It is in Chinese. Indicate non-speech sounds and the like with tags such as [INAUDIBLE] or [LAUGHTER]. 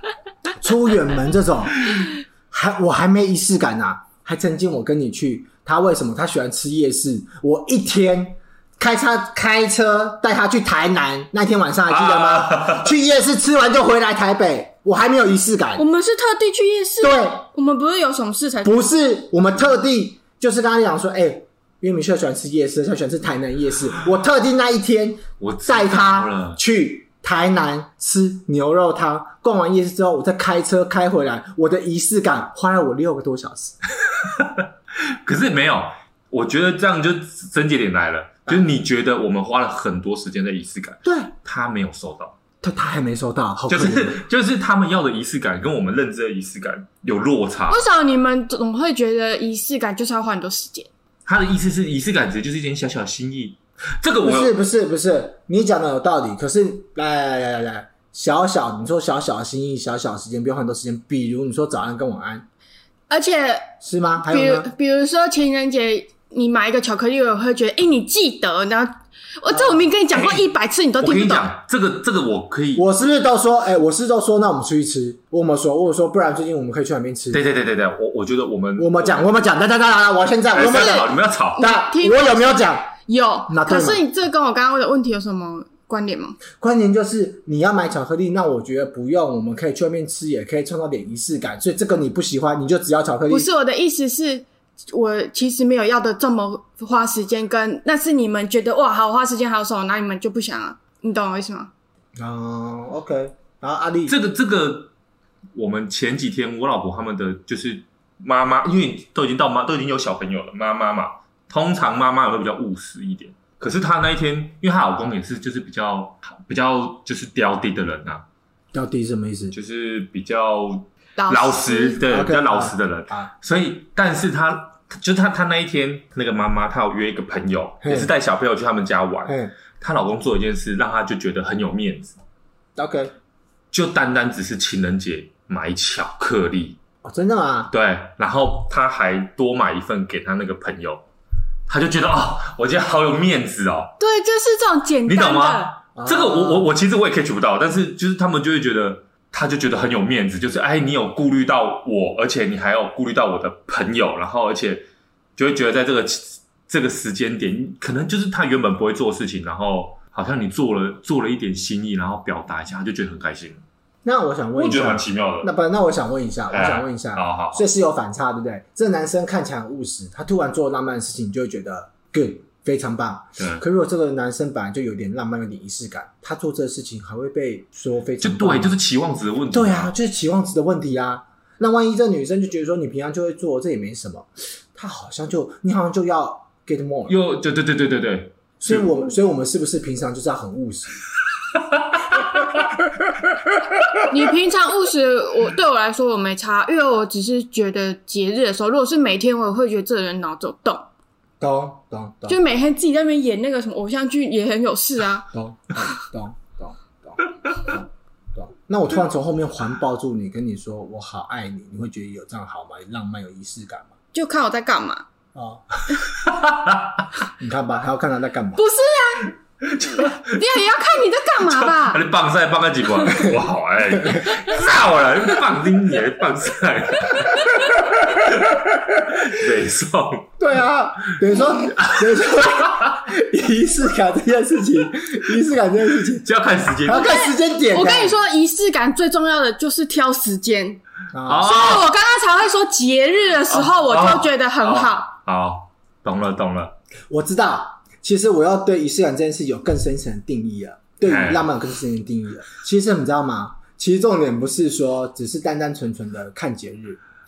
出远门这种，还我还没仪式感呐、还曾经我跟你去，他为什么他喜欢吃夜市？我一天开车开车带他去台南，那天晚上还记得吗？啊去夜市吃完就回来台北，我还没有仪式感我。们是特地去夜市，啊对，我们不是有什么事才不是我们特地就是跟他讲说，哎、因为米秀喜欢吃夜市，他喜欢吃台南夜市，我特地那一天啊我载知道他了去台南吃牛肉汤，逛完夜市之后，我再开车开回来，我的仪式感花了我六个多小时。可是没有，我觉得这样就症结点来啊了，就是你觉得我们花了很多时间在仪式感，对，他没有收到，他他还没收到，好可就怜。是就是他们要的仪式感跟我们认知的仪式感有落差。哦为什么你们总会觉得仪式感就是要花很多时间？他的意思是仪式感其实就是一点小小的心意，这个我不是有不是不是，你讲的有道理，可是来来来来来，小小你说小小的心意，小小的时间，不用很多时间，比如你说早安跟晚安，而且，是吗？还比有如呢？比如说情人节，你买一个巧克力，我会觉得，哎、你记得，然后我这我明明跟你讲过一百次，你都哦我跟听你不懂。讲，这个这个我可以，我是不是都说，哎、我是都说，那我们出去吃。我有没有说？我有说，不然最近我们可以去哪边吃？对对对对对，我我觉得我们我们讲，我们讲，哒哒哒哒，我现在哎我不们要吵，你们要吵，那听我我有没有讲？有那，对可嘛是你这跟我刚刚问的问题有什么关联吗？关键就是你要买巧克力，那我觉得不用，我们可以去外面吃，也可以创造点仪式感。所以这个你不喜欢，你就只要巧克力。不是我的意思是，我其实没有要的这么花时间，跟那是你们觉得哇好花时间好爽，那你们就不想啊，你懂我意思吗？哦，OK。然后阿丽，这个这个，我们前几天我老婆他们的就是妈妈，因为都已经到妈都已经有小朋友了，妈妈嘛，通常妈妈也会比较务实一点。可是她那一天，因为她老公也是就是比较比较就是刁滴的人啊，到底什么意思？就是比较老老实，对， OK，比较老实的人。啊，所以，但是她就是她她那一天那个妈妈，她有约一个朋友，嘿也是带小朋友去他们家玩。嗯她老公做一件事，让她就觉得很有面子， ，OK。就单单只是情人节买巧克力。哦，真的吗？对，然后他还多买一份给他那个朋友，他就觉得哦，我觉得好有面子哦，对，就是这种简单你的。懂吗？啊这个我我我其实我也 catch 不到，但是就是他们就会觉得，他就觉得很有面子，就是哎，你有顾虑到我，而且你还有顾虑到我的朋友，然后而且就会觉得在这个这个时间点，可能就是他原本不会做的事情，然后好像你做了做了一点心意，然后表达一下，他就觉得很开心，那我想问我一觉得下蛮，奇妙的。那不，那我想问一下，我哎想问一下，好好，所以是有反差，对不对？这男生看起来很务实，他突然做浪漫的事情，你就会觉得 good，非常棒。对。可如果这个男生本来就有点浪漫，有点仪式感，他做这事情还会被说非就常棒对，就是期望值的问题。对啊，就是期望值的问题啊。那万一这女生就觉得说你平常就会做，这也没什么，她好像就你好像就要 get more，又对对对对对对，所以我们所以我们是不是平常就是要很务实？你平常务实，我对我来说我没差，因为我只是觉得节日的时候，如果是每天，我会觉得这人脑子有洞，懂懂懂就每天自己在那边演那个什么偶像剧也很有事啊。懂懂懂懂懂懂。那我突然从后面环抱住你，跟你说我好爱你，你会觉得有这样好吗？浪漫有仪式感吗？就看我在干嘛，哦，你看吧，还要看他在干嘛不？是啊？你也要看你在干嘛还 [LAUGHS] 吧？是棒赛棒个几波，我好哎，炸我了，棒丁爷棒 [LAUGHS] 赛，北宋对啊，等于说等于说仪式感这件事情，仪式感这件事情。就要看时间还要看时间点、啊我跟你，说，仪式感最重要的就是挑时间，啊，所以哦，我刚刚才会说节日的时候，我就觉得很好。好，懂了懂了，我知道，其实我要对仪式感这件事有更深层的定义了，对于哎浪漫有更深层的定义了。其实你知道吗？其实重点不是说只是单单纯纯的看节日，